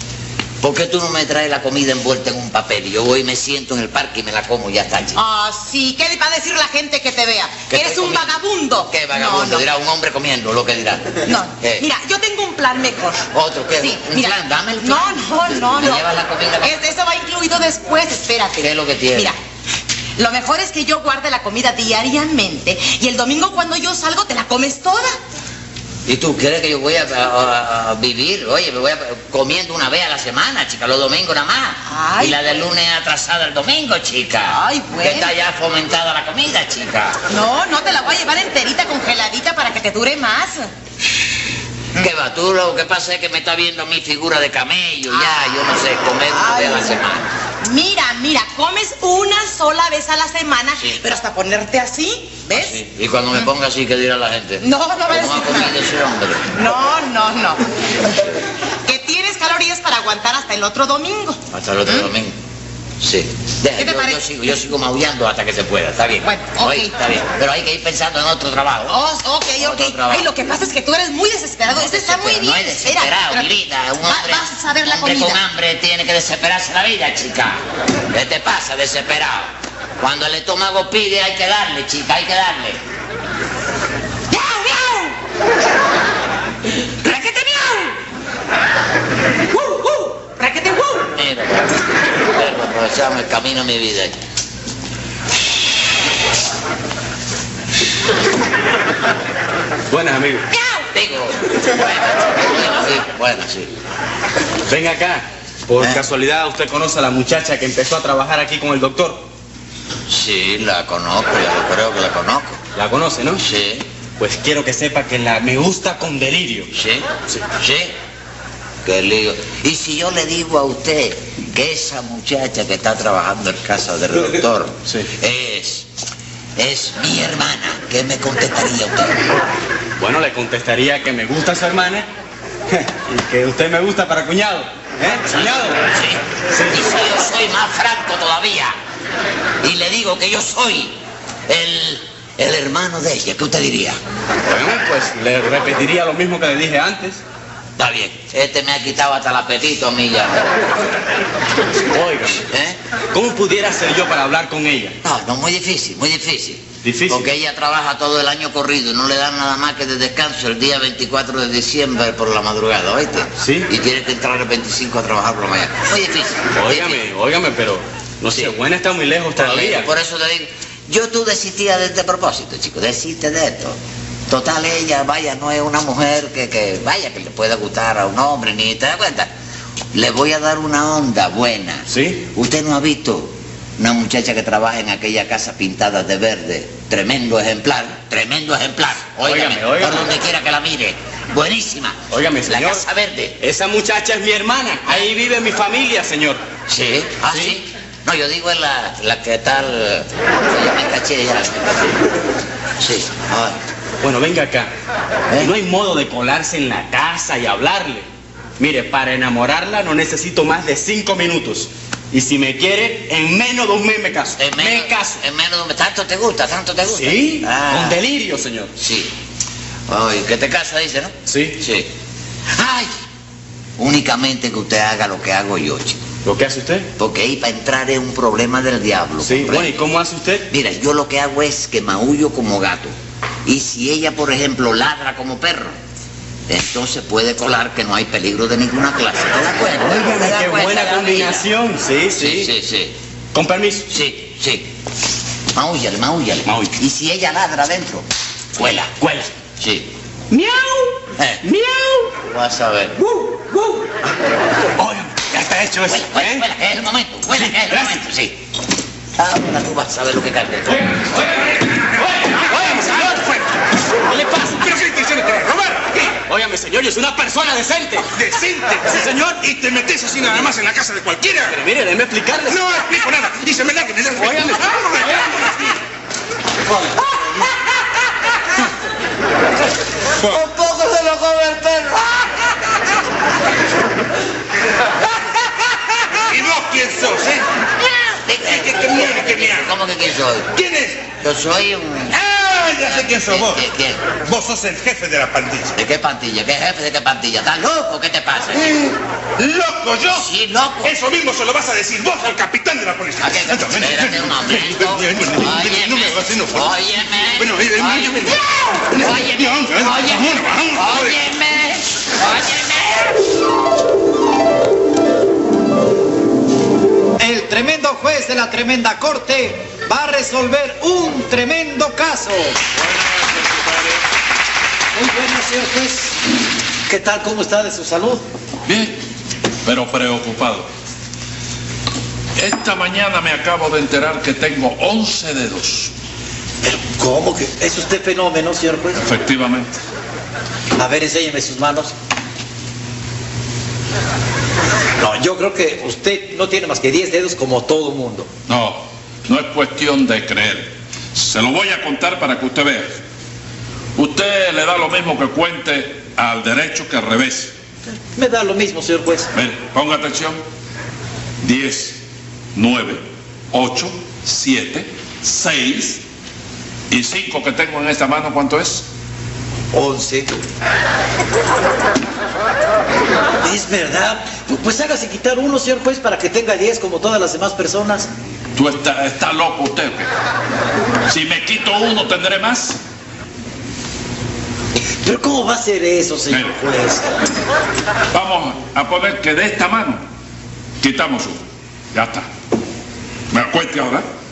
¿Por qué tú no me traes la comida envuelta en un papel? Y Yo voy y me siento en el parque y me la como y ya está, chica. Ah, sí, ¿qué va a decir la gente que te vea? ¿Qué Que eres estoy un comiendo? vagabundo. ¿Qué vagabundo? No, no. Dirá un hombre comiendo, lo que dirá. No, Eh, mira, yo tengo un plan mejor. Otro, ¿qué? Sí, ¿Un mira. plan? Dame el No, plan. no, no, Me no. llevas la comida para- Es- eso va incluido después, espérate. ¿Qué es lo que tiene? Mira, lo mejor es que yo guarde la comida diariamente y el domingo cuando yo salgo te la comes toda. ¿Y tú crees que yo voy a, a- a- a vivir? Oye, me voy a, comiendo una vez a la semana, chica, los domingos nada más. Ay, pues. y la del lunes atrasada el domingo, chica. Ay, pues. bueno. Que está ya fomentada la comida, chica. No, no te la voy a llevar enterita congeladita para que te dure más. Mm. ¿Qué va? Tú lo que pasa es que me está viendo mi figura de camello, ya, yo no sé, comer una Ah. Ay. vez a la semana. Mira, mira, comes una sola vez a la semana, Sí. pero hasta ponerte así, ¿ves? Sí. Y cuando me ponga así, ¿qué dirá la gente? No, no va a ¿Cómo decir ha comido ese hombre? No, no, no. Que tienes calorías para aguantar hasta el otro domingo. Hasta el otro domingo. Sí. Deja, ¿Eh? ¿Qué te yo, parece? yo sigo, yo sigo maullando hasta que se pueda, está bien. Bueno, ok. Oye, está bien. Pero hay que ir pensando en otro trabajo. Oh, ok, ok. Otro trabajo. Ay, lo que pasa es que tú eres muy desesperado. Esto está muy bien. No es espera. desesperado, Espera. Lilita. Un Va- hombre, vas a ver la un hombre comida. con hambre tiene que desesperarse la vida, chica. ¿Qué te pasa, desesperado? Cuando el estómago pide hay que darle, chica, hay que darle. ¡Miau, miau! ¡Raquete, miau! ¡Woo, woo! ¡Raquete, woo! Mira, perro, aprovechame el camino de mi vida. Buenas, amigo. ¡Miau! Digo, bueno, sí, bueno, sí. Venga acá. Por ¿Eh? casualidad, ¿usted conoce a la muchacha que empezó a trabajar aquí con el doctor? Sí, la conozco, yo creo que la conozco. ¿La conoce, no? Sí, Pues quiero que sepa que la me gusta con delirio. sí, sí. Qué lío. Y si yo le digo a usted que esa muchacha que está trabajando en casa del doctor Sí. es Es mi hermana. ¿Qué me contestaría usted? Bueno, le contestaría que me gusta su hermana y que usted me gusta para cuñado. ¿Eh? ¿Cuñado? Sí. Y si yo soy más franco todavía y le digo que yo soy el, el hermano de ella, ¿qué usted diría? Bueno, pues le repetiría lo mismo que le dije antes. Está bien. Este me ha quitado hasta el apetito a mí ya. Óigame, ¿Eh? ¿cómo pudiera ser yo para hablar con ella? No, no, muy difícil, muy difícil. Difícil. Porque ella trabaja todo el año corrido, no le dan nada más que de descanso el día 24 de diciembre por la madrugada, ¿oíste? Sí. Y tiene que entrar el 25 a trabajar por la mañana. Muy difícil. muy difícil. Óigame, óigame, pero no sé, buena está muy lejos todavía. Por eso te digo, yo tú desistías de este propósito, chico, desiste de esto. Total, ella, vaya, no es una mujer que, que, vaya, que le pueda gustar a un hombre, ni te das cuenta. Le voy a dar una onda buena. ¿Sí? ¿Usted no ha visto una muchacha que trabaja en aquella casa pintada de verde? Tremendo ejemplar, tremendo ejemplar. Óigame, Óigame, óigame. por donde quiera que la mire. Buenísima. Óigame, La señor. casa verde. Esa muchacha es mi hermana. Ahí vive mi familia, señor. Sí, ah, sí. No, yo digo la, la que tal. eh, Ya me caché ya. Sí, ah, Bueno, venga acá. ¿Eh? No hay modo de colarse en la casa y hablarle. Mire, para enamorarla no necesito más de cinco minutos. Y si me quiere, en menos de un mes me caso. en me menos, caso. en menos de- Tanto te gusta, tanto te gusta. Sí, Ah, con delirio, señor. sí. Ay, que te casa, dice, ¿no? Sí. Sí. ¡Ay! Únicamente que usted haga lo que hago yo, chico. ¿Lo que hace usted? Porque ahí para entrar es un problema del diablo. Sí. ¿comprende? Bueno, ¿y cómo hace usted? Mira, yo lo que hago es que maullo como gato. Y si ella, por ejemplo, ladra como perro, entonces puede colar que no hay peligro de ninguna clase. ¿Te das cuenta? ¿Te das qué cuenta, buena Gabriela? combinación. Sí, Sí, sí, sí, sí. Con permiso. Sí, sí. Maúllale, maúllale. Maúlla. Y si ella ladra adentro, cuela. Cuela. Sí. ¡Miau! Eh, ¡Miau! vas a ver. ¡Woo! ¡Woo! Oigan, ya está hecho eso. Cuela, cuela, cuela, ¿eh? que es el momento. Cuela, que es el gracias. momento, sí. Ah, Ahora tú vas a ver lo que carga. Óigame, señor. ¿Qué le pasa? pues. ¿Pero qué te hicieron? ¿Te robar? ¿Qué? Óigame, señor, yo soy una persona decente. ¡Decente! Sí, señor. Y te metes así nada más en la casa de cualquiera. Pero mire, déjeme explicarle. No explico nada. Y se me larga, me larga. Óigame. ¿Y vos quién sos, eh? ¿Qué, qué, qué mierda, qué mierda? ¿Cómo que quién soy? ¿Quién es? Yo soy un... ¡Ah! Ya sé quién sos vos. ¿Quién- quién- quién? Vos sos el jefe de la pandilla. ¿De qué pantilla? ¿Qué jefe de qué pantilla? ¿Estás loco? ¿Qué te pasa? Eh. ¡Loco, yo! Sí, loco. Eso mismo se lo vas a decir vos al capitán de la policía. ¿A qué? Espérate un momento. No me hagas Óyeme. enojar. Bueno, eh, eh, Óyeme. yo me- Óyeme. Óyeme. Vamos, vamos, vamos. Óyeme. Óyeme. El tremendo juez de la tremenda corte va a resolver un tremendo caso. Muy buenas, señor juez. ¿Qué tal? ¿Cómo está de su salud? Bien, pero preocupado. Esta mañana me acabo de enterar que tengo 11 dedos. Pero, ¿cómo que? ¿Es usted fenómeno, señor juez? Efectivamente. A ver, enséñeme sus manos. No, yo creo que usted no tiene más que 10 dedos como todo mundo. No, no es cuestión de creer. Se lo voy a contar para que usted vea. Usted le da lo mismo que cuente al derecho que al revés. Me da lo mismo, señor juez. Mire, ponga atención. 10, 9, 8, 7, 6 y 5 que tengo en esta mano, ¿cuánto es? 11. Es verdad. Pues hágase quitar uno, señor juez, para que tenga 10 como todas las demás personas. Tú está, está loco usted. ¿o qué? Si me quito uno, tendré más. Pero ¿cómo va a ser eso, señor Mire. juez? Vamos a poner que de esta mano quitamos uno. Ya está. Me cuente ahora.